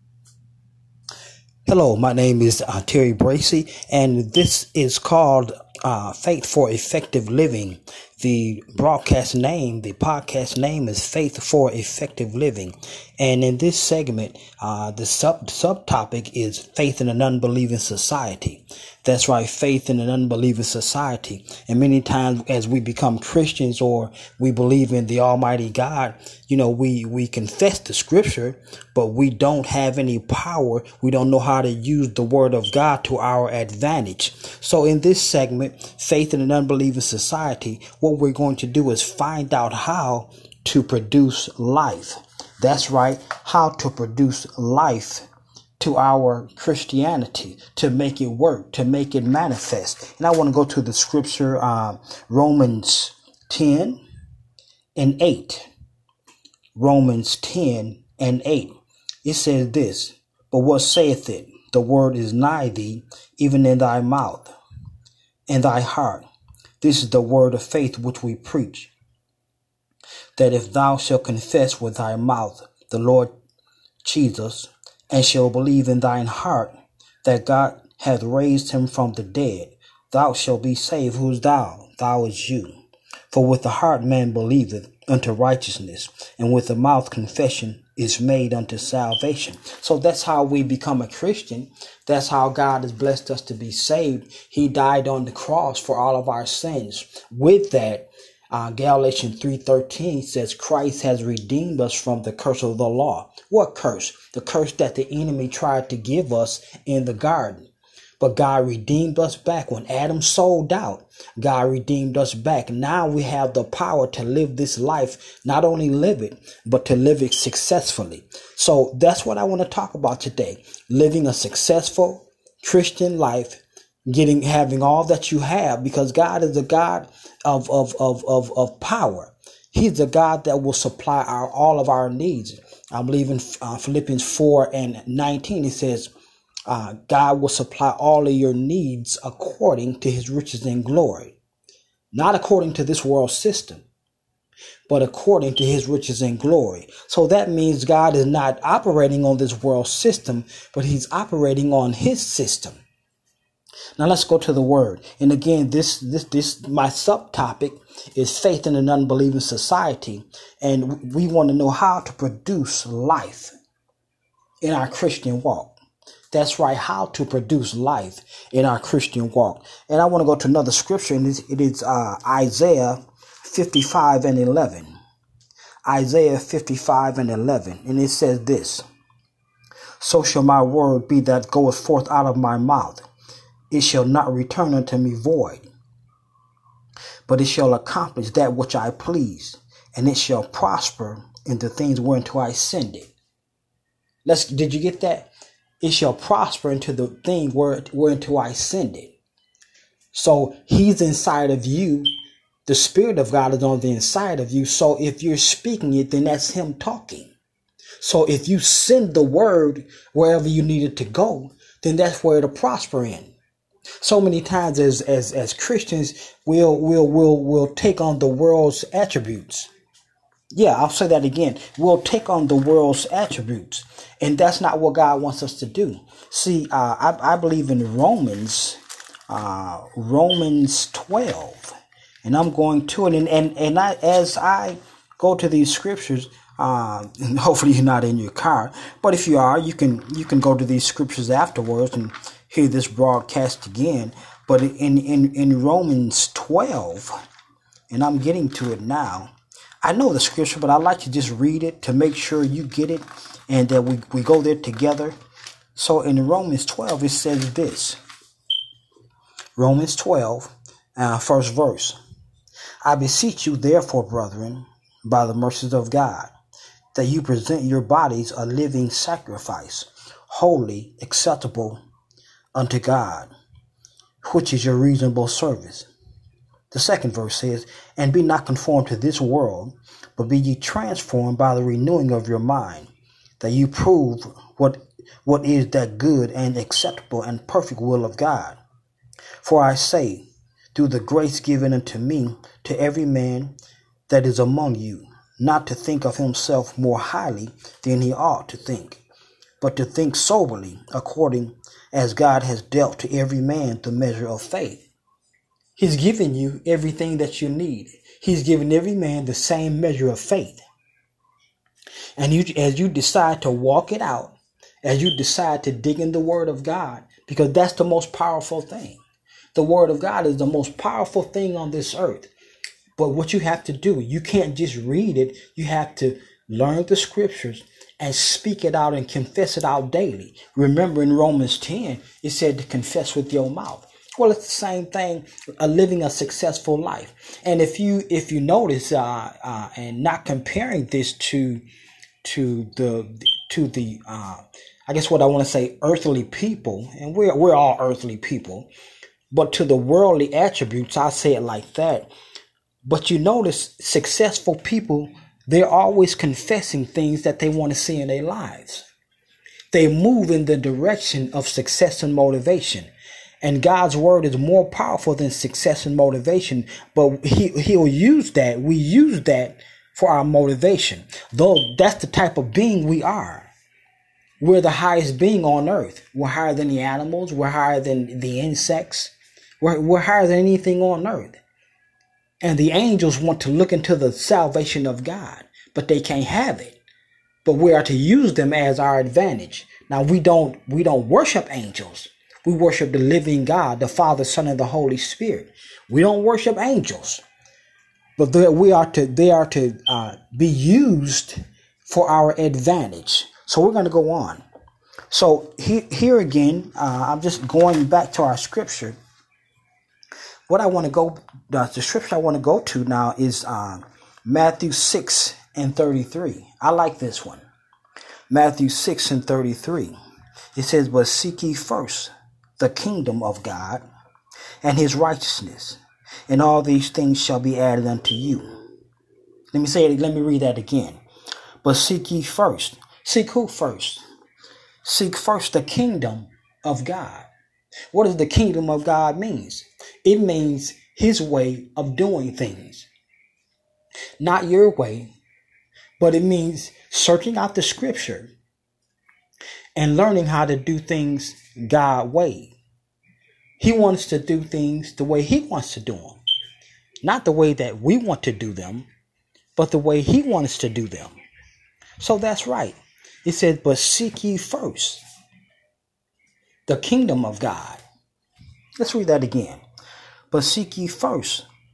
Hello, my name is uh, Terry Bracey, and this is called uh, Faith for Effective Living. The broadcast name, the podcast name is Faith for Effective Living. And in this segment, uh, the sub subtopic is Faith in an Unbelieving Society. That's right, faith in an unbelieving society. And many times as we become Christians or we believe in the Almighty God, you know, we, we confess the scripture, but we don't have any power. We don't know how to use the word of God to our advantage. So in this segment, faith in an unbelieving society, what we're going to do is find out how to produce life. That's right, how to produce life to our Christianity, to make it work, to make it manifest. And I want to go to the scripture, uh, Romans 10 and 8. Romans 10 and 8. It says this, But what saith it? The word is nigh thee, even in thy mouth and thy heart. This is the word of faith which we preach. That if thou shalt confess with thy mouth the Lord Jesus, and shall believe in thine heart that God hath raised him from the dead, thou shalt be saved. Who's thou? Thou is you. For with the heart man believeth unto righteousness, and with the mouth confession is made unto salvation. So that's how we become a Christian. That's how God has blessed us to be saved. He died on the cross for all of our sins. With that, uh, Galatians 3.13 says Christ has redeemed us from the curse of the law. What curse? The curse that the enemy tried to give us in the garden. But God redeemed us back when Adam sold out. God redeemed us back. Now we have the power to live this life, not only live it, but to live it successfully. So that's what I want to talk about today. Living a successful, Christian life, getting having all that you have, because God is a God of of of of, of power. He's the God that will supply our all of our needs. I believe in uh, Philippians 4 and 19, it says, uh, God will supply all of your needs according to his riches and glory. Not according to this world system, but according to his riches and glory. So that means God is not operating on this world system, but he's operating on his system. Now let's go to the word. And again, this this this my subtopic is faith in an unbelieving society, and we want to know how to produce life in our Christian walk. That's right, how to produce life in our Christian walk. And I want to go to another scripture, and it is uh, Isaiah 55 and 11. Isaiah 55 and 11. And it says this So shall my word be that goeth forth out of my mouth. It shall not return unto me void, but it shall accomplish that which I please, and it shall prosper in the things whereunto I send it. Let's did you get that? It shall prosper into the thing where whereunto I send it. So he's inside of you. The Spirit of God is on the inside of you. So if you're speaking it, then that's him talking. So if you send the word wherever you need it to go, then that's where it'll prosper in so many times as as as Christians we'll we'll we'll we'll take on the world's attributes. Yeah, I'll say that again. We'll take on the world's attributes, and that's not what God wants us to do. See, uh, I I believe in Romans, uh, Romans twelve, and I'm going to it, and and and I as I go to these scriptures. Uh, and hopefully you're not in your car, but if you are, you can you can go to these scriptures afterwards and hear this broadcast again. But in, in, in Romans 12, and I'm getting to it now, I know the scripture, but I like to just read it to make sure you get it and that we, we go there together. So in Romans 12, it says this Romans 12, uh, first verse. I beseech you, therefore, brethren, by the mercies of God, that you present your bodies a living sacrifice, holy, acceptable unto God, which is your reasonable service. The second verse says, And be not conformed to this world, but be ye transformed by the renewing of your mind, that you prove what what is that good and acceptable and perfect will of God. For I say, through the grace given unto me, to every man that is among you, not to think of himself more highly than he ought to think, but to think soberly, according as God has dealt to every man the measure of faith. He's given you everything that you need. He's given every man the same measure of faith. And you, as you decide to walk it out, as you decide to dig in the Word of God, because that's the most powerful thing. The Word of God is the most powerful thing on this earth. But what you have to do, you can't just read it. You have to learn the scriptures and speak it out and confess it out daily. Remember in Romans 10, it said to confess with your mouth. Well, it's the same thing, uh, living a successful life. And if you if you notice, uh, uh, and not comparing this to to the to the uh, I guess what I want to say, earthly people, and we're we're all earthly people, but to the worldly attributes, I say it like that. But you notice, successful people they're always confessing things that they want to see in their lives. They move in the direction of success and motivation. And God's word is more powerful than success and motivation, but he, he'll use that. We use that for our motivation. Though that's the type of being we are. We're the highest being on earth. We're higher than the animals. We're higher than the insects. We're, we're higher than anything on earth. And the angels want to look into the salvation of God, but they can't have it. But we are to use them as our advantage. Now we don't we don't worship angels. We worship the living God, the Father, Son, and the Holy Spirit. We don't worship angels, but we are to they are to uh, be used for our advantage. So we're going to go on. So he, here again, uh, I'm just going back to our scripture what I want to go, the, the scripture I want to go to now is uh, Matthew 6 and 33. I like this one. Matthew 6 and 33. It says, But seek ye first the kingdom of God and his righteousness, and all these things shall be added unto you. Let me say it, let me read that again. But seek ye first. Seek who first? Seek first the kingdom of God. What does the kingdom of God means? It means his way of doing things. Not your way, but it means searching out the scripture and learning how to do things God way. He wants to do things the way he wants to do them. Not the way that we want to do them, but the way he wants to do them. So that's right. It says, but seek ye first the kingdom of God. Let's read that again. But seek ye first